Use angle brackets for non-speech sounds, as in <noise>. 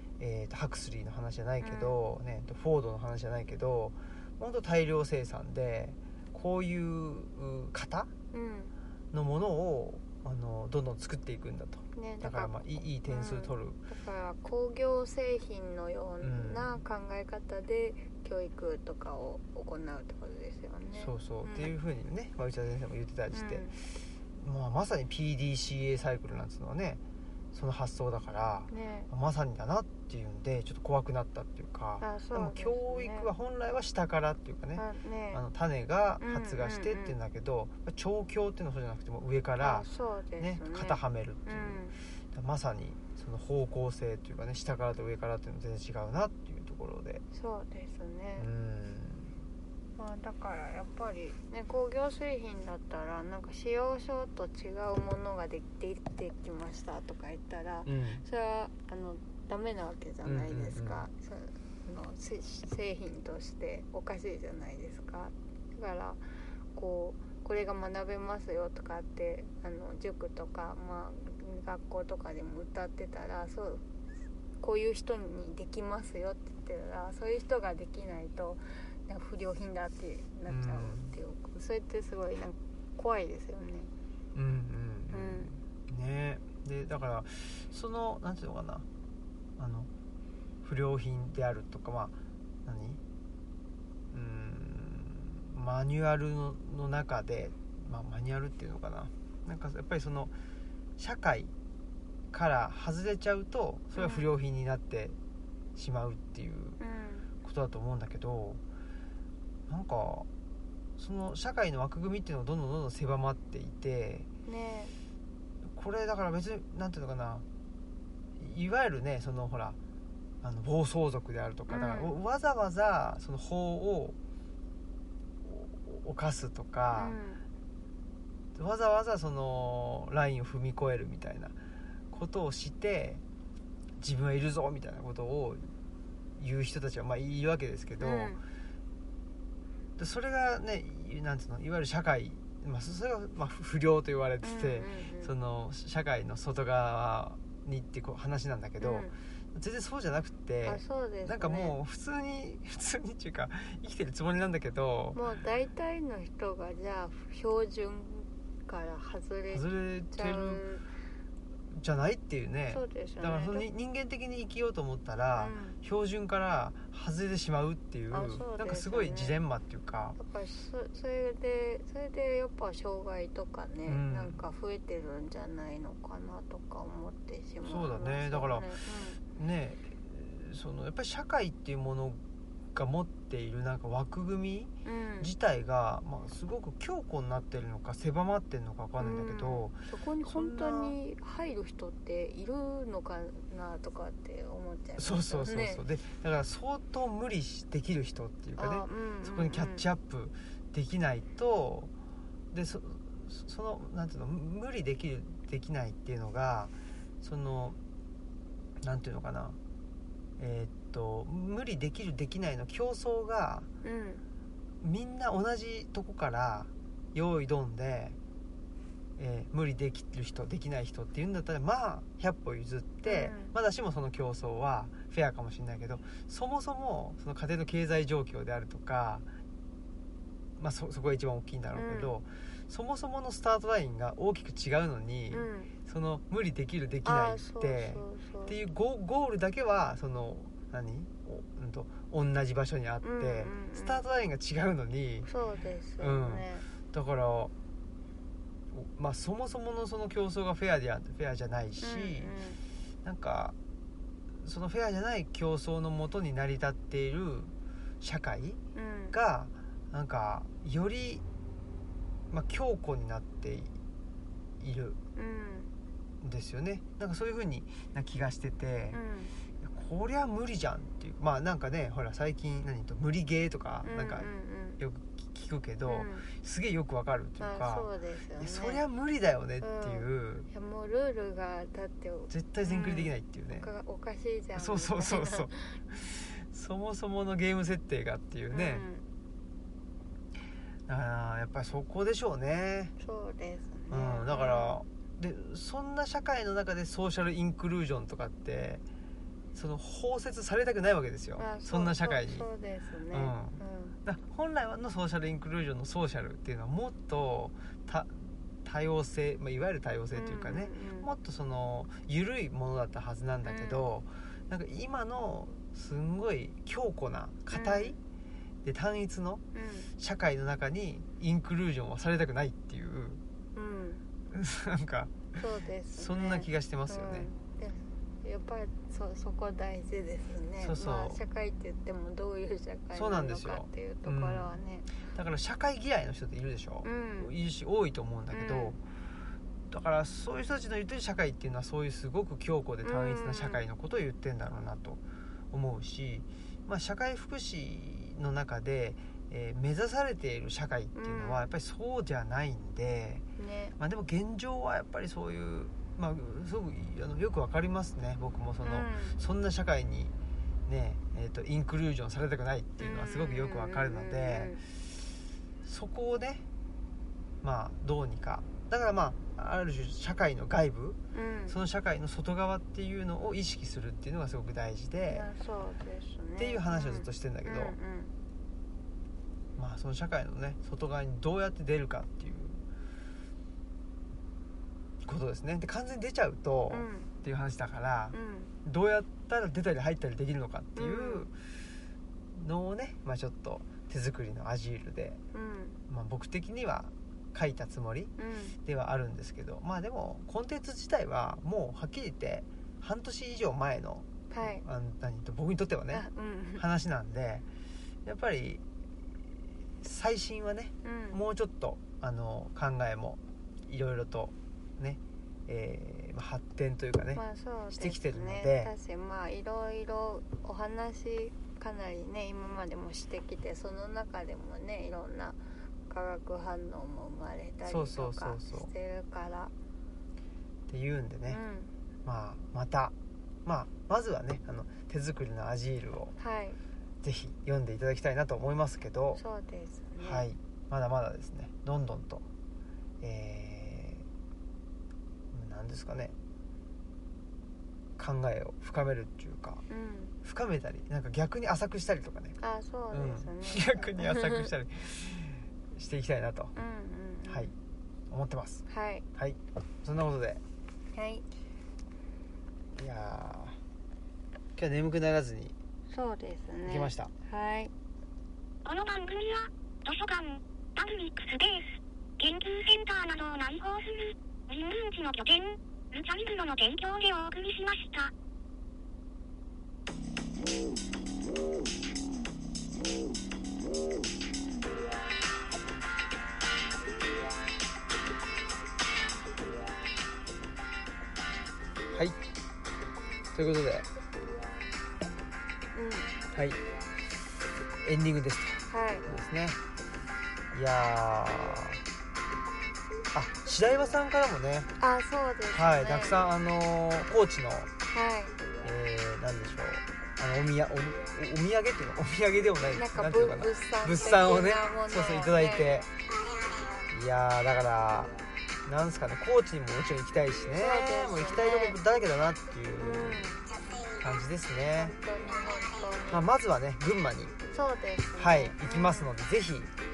えーとハクスリーの話じゃないけど、ね、とフォードの話じゃないけど本当大量生産でこういうう型うんのものをあのどんどん作っていくんだとね、だだかかららまあいいいい点数取る、だから工業製品のような考え方で教育とかを行うってことですよね。そうそう、うんっていうふうにね、まあ、内田先生も言ってたりして、うまあ、まさに PDCA サイクルなんつうのはねその発想だから。んね、まさにだなっていうんでちょっと怖くなったっていうかあそうもですね教育は本来は下からっていうかねあねあの種が発芽してっていうんだけど、調教っていうのはそうじゃなくてもう上からあ、そうですねね肩はめるってういう、んだからまさにその方向性というかね下からと上からっていうのは全然違うなっていうところでそうですね。うんまあだからやっぱりね工業製品だったらなんか使用書と違うものができてできましたとか言ったらうんそれはあのダメなわけじゃないですか、そあのせ製品としておかしいじゃないですかだからこうこれが学べますよとかってあの塾とか、まあ、学校とかでも歌ってたらそうこういう人にできますよって言ってたらそういう人ができないとなんか不良品だってなっちゃうっていう、それってすごいなんか怖いですよねうんうん、うん、ねえでだからそのなんていうのかなあの不良品であるとかまあ何うーんマニュアルのの中で、まあ、マニュアルっていうのかななんかやっぱりその社会から外れちゃうとそれは不良品になってしまうっていううんことだと思うんだけどなんかその社会の枠組みっていうのがどんどんどんどん狭まっていてねこれだから別になんていうのかないわゆるねそのほらあの暴走族であるとかだから、うんわざわざその法をお犯すとえか、わざわざそのラインを踏み越えるみたいなことをして自分はいるぞみたいなことを言う人たちはまあいるわけですけど、うんでそれがねいなんつうのいわゆる社会、まあ、そそれがまあ不不良と言われてて。うんうんうんその社会の外側にってこう話なんだけど、全然そうじゃなくてあそうです、ね、なんかもう普通に <laughs> 普通にっていうか生きてるつもりなんだけどもう大体の人がじゃあ標準から外れ外れちてゃるうじゃないっていうねそうですよねだからそのに人間的に生きようと思ったら、うん標準から外れてしまうっていうあそうですよねなんかすごいジレンマっていうかやっぱりそそれでそれでやっぱ障害とかね、うんなんか増えてるんじゃないのかなとか思ってしまいますそうだねだからねそのやっぱり社会っていうものが持っているなんか枠組み、うんうん自体が、まあ、すごく強固になってるのか狭まってるのかわかんないんだけど、うんそこに本当に入る人っているのかなとかって思っちゃいますそうそうそうねそう、でだから相当無理しできる人っていうかねあうんうんうんそこにキャッチアップできないと、でそそのなんていうの無理できるできないっていうのがそのなんていうのかなえーっと無理できるできないの競争がうんみんな同じとこから用意どんで、えー無理できる人できない人っていうんだったらまあ100歩譲って、うんまだしもその競争はフェアかもしれないけどそもそもその家庭の経済状況であるとか、まあ、そそこが一番大きいんだろうけど、そもそものスタートラインが大きく違うのに、うんその無理できるできあないあっそうてそうそうっていうゴゴールだけはその何おうんと同じ場所にあって、うんうんうんスタートラインが違うのにそうですよね、だからおまあそもそものその競争がフェアであフェアじゃないし、なんかそのフェアじゃない競争のもとに成り立っている社会うんうんうん、がなんかより、まあ、強固になっているうんんですよねなんかそういう風にな気がしてて、うんこりゃ無理じゃんっていうまあなんかねほら最近何と無理ゲーとかなんかううよく聞くけど、うんうんすげえよくわかるっていうあかそうですよいやそねりゃ無理だよねっていう、いやもうルールがだってお絶対全クリできないっていうね、かおかしいじゃんそうそうそうそうそもそものゲーム設定がっていうみたいなね、あーやっぱりそこでしょうね、うんそうですねうん、だからでそんな社会の中でソーシャルインクルージョンとかってその包摂されたくないわけですよあそんな社会にそうそうですねうんだ本来のソーシャルインクルージョンのソーシャルっていうのはもっとた多様性、まあ、いわゆる多様性というかね、んんもっとその緩いものだったはずなんだけど、なんか今のすんごい強固な硬い、で単一の社会の中にインクルージョンはされたくないっていううんうんなんかそうですねそんな気がしてますよね。うんでやっぱりそそこ大事ですねそうそうまあ、社会って言ってもどういう社会そうななんでのすかよっていうところはねだから社会嫌いの人っているでしょ、うんいるし多いと思うんだけど、うんだからそういう人たちの言ってる社会っていうのはそういうすごく強固で単一な社会のことを言ってんだろうなと思うし、まあ、社会福祉の中で、えー目指されている社会っていうのうんはやっぱりそうじゃないんで、ねまあ、でも現状はやっぱりそういう、まあ、すごくあのよくわかりますね僕もその、うんそんな社会に、ねえー、とインクルージョンされたくないっていうのはすごくよくわかるので。そこをねまあどうにかだからまあある種社会の外部うんうんうんうんその社会の外側っていうのを意識するっていうのがすごく大事で、まあそうですねっていう話をずっとしてんだけど、うんうんまあその社会のね外側にどうやって出るかっていうことですねで完全に出ちゃうと、うんっていう話だからう、どうやったら出たり入ったりできるのかっていううのをね、まあ、ちょっと手作りのアジールで、んうんまあ、僕的には書いたつもりうんではあるんですけどまあでもコンテンツ自体はもうはっきり言って半年以上前の,、はいあの何と僕にとってはねあうん話なんでやっぱり最新はねうんもうちょっとあの考えもいろいろとね、えーまあ発展というかね、まあそうですしてきてるのねで確かにまあいろいろお話かなりね今までもしてきてその中でもねいろんな化学反応も生まれたりそうそとうそかうそうしてるからっていうんでうね、んまあ、また、まあ、まずはねあの手作りのアジールをはいぜひ読んでいただきたいなと思いますけど、そうですねはい、まだまだですねどんどんとえー何ですかね考えを深めるっていうかうん深めたりなんか逆に浅くしたりとかねあそうですねうん、 <laughs> 逆に浅くしたりしていきたいなと、うんうんうんはい思ってますはいはいそんなことではいいやー今日は眠くならずにそうですね行きました、はいこの番組は図書館パブリックスペース研究センターなどを内包する人文地の拠点ルチャリブロの提供でお送りしましたはいということでうんはいエンディングですはいそうですねいやーあ白岩さんからもねあそうですねはいたくんさんあのー高知の、はいえー、なんでしょうあのおみやおおお土産って <laughs> いうのお土産でもないなんかなんていぶうのかな物産物産をね的なものそうそういただいていやーだからなんですかね高知にももちろん行きたいしねそうですねもう行きたいとこだらけだなっていううん感じですね、本当にま本当あ、に、まずはね群馬にそうです、ね、はい行きますのでぜひ